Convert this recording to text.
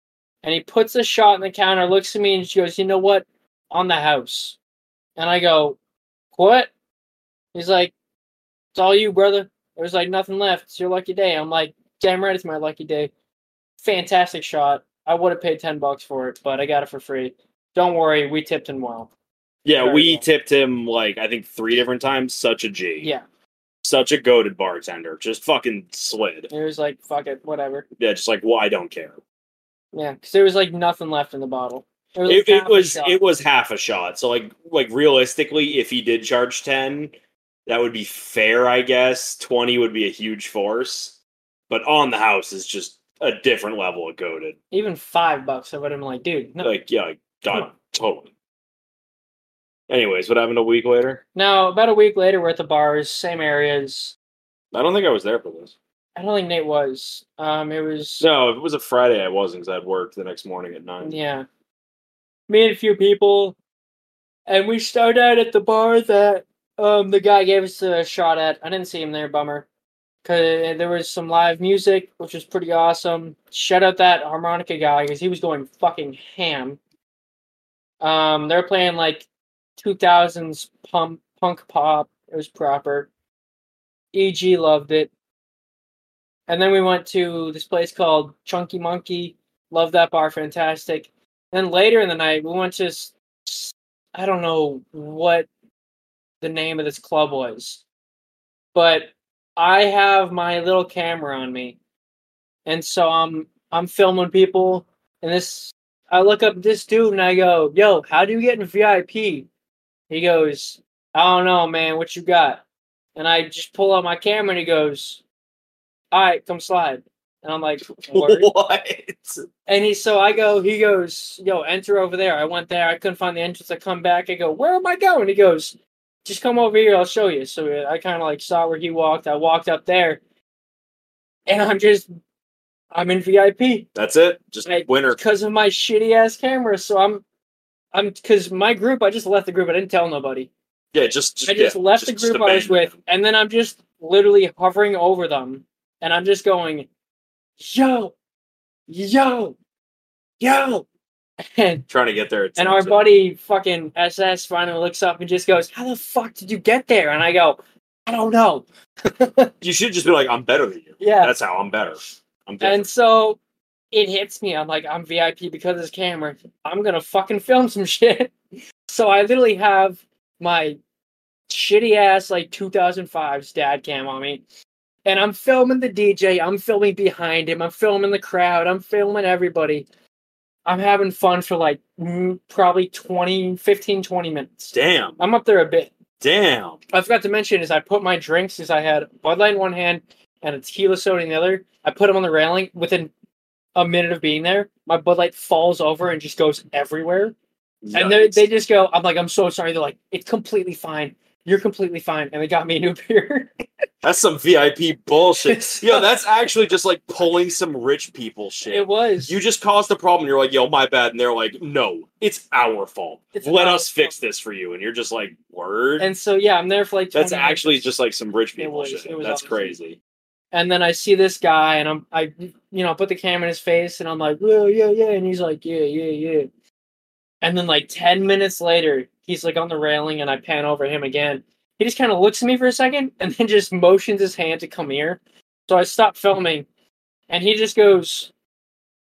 and he puts a shot in the counter, looks at me and she goes, you know what? On the house. And I go, what? He's like, it's all you, brother. There's like nothing left. It's your lucky day. I'm like, damn right, it's my lucky day. Fantastic shot. I would have paid 10 bucks for it, but I got it for free. Don't worry, we tipped him well. Yeah, Very we well. tipped him like I think three different times. Such a G. Yeah. Such a goaded bartender. Just fucking slid. It was like, fuck it, whatever. Yeah, just like, well, I don't care. Yeah, because there was like nothing left in the bottle. was, It, half it a was shot. it was half a shot. So like like realistically, if he did charge ten, that would be fair, I guess. Twenty would be a huge force. But on the house is just a different level of goaded. even five bucks. I would have been like, dude, no. Like, yeah, like, done. Totally. Anyways, what happened a week later? Now, about a week later, we're at the bars, same areas. I don't think I was there for this. I don't think Nate was. Um, it was No, if it was a Friday, I wasn't because I'd worked the next morning at nine. Yeah. Me and a few people. And we started out at the bar that um, the guy gave us a shot at. I didn't see him there, bummer. Cause uh, there was some live music, which was pretty awesome. Shout out that harmonica guy because he was going fucking ham. Um, they're playing like 2000s punk punk pop. It was proper. EG loved it. And then we went to this place called Chunky Monkey. Love that bar, fantastic. Then later in the night, we went to s- s- I don't know what the name of this club was, but I have my little camera on me, and so I'm I'm filming people, and this I look up this dude and I go, "Yo, how do you get in VIP?" He goes, "I don't know, man. What you got?" And I just pull out my camera and he goes, "All right, come slide." And I'm like, "Word." What? And he, so I go, he goes, yo, enter over there. I went there. I couldn't find the entrance. I come back. I go, where am I going? He goes, just come over here. I'll show you. So I kind of like saw where he walked. I walked up there and I'm just, I'm in VIP That's it. Just Right. winner. because of my shitty ass camera. So I'm, I'm, because my group, I just left the group. I didn't tell nobody. Yeah, just, just I just yeah, left the group I was abandon with, them. and then I'm just literally hovering over them, and I'm just going, "Yo, yo, yo," and trying to get there. and our buddy fucking SS finally looks up and just goes, "How the fuck did you get there?" And I go, "I don't know." You should just be like, I'm better than you. Yeah, That's how I'm better. I'm better. and so it hits me. I'm like, I'm VIP because of this camera. I'm gonna fucking film some shit. So I literally have my shitty ass like 2005's dad cam on me, and I'm filming the DJ. I'm filming behind him. I'm filming the crowd. I'm filming everybody. I'm having fun for like mm, probably 20, 15, 20 minutes. damn, I'm up there a bit. damn. I forgot to mention is I put my drinks as I had Bud Light in one hand and a tequila soda in the other. I put them on the railing within a minute of being there. My Bud Light falls over and just goes everywhere. And they Yikes. they just go, I'm like, I'm so sorry. They're like, it's completely fine. You're completely fine. And they got me a new beer. that's some VIP bullshit. It's- Yo, that's actually just like pulling some rich people shit. it was. you just caused a problem. You're like, yo, my bad. And they're like, no, it's our fault. It's Let our us fix fault. this for you. And you're just like, word. and so yeah, I'm there for like 20 that's actually just like some rich people was- shit. it was That's awesome. crazy. and then I see this guy, and I'm I you know put the camera in his face, and I'm like yeah yeah yeah, and he's like yeah yeah yeah, and then like ten minutes later, he's like on the railing, and I pan over him again. He just kind of looks at me for a second, and then just motions his hand to come here. So I stop filming, and he just goes,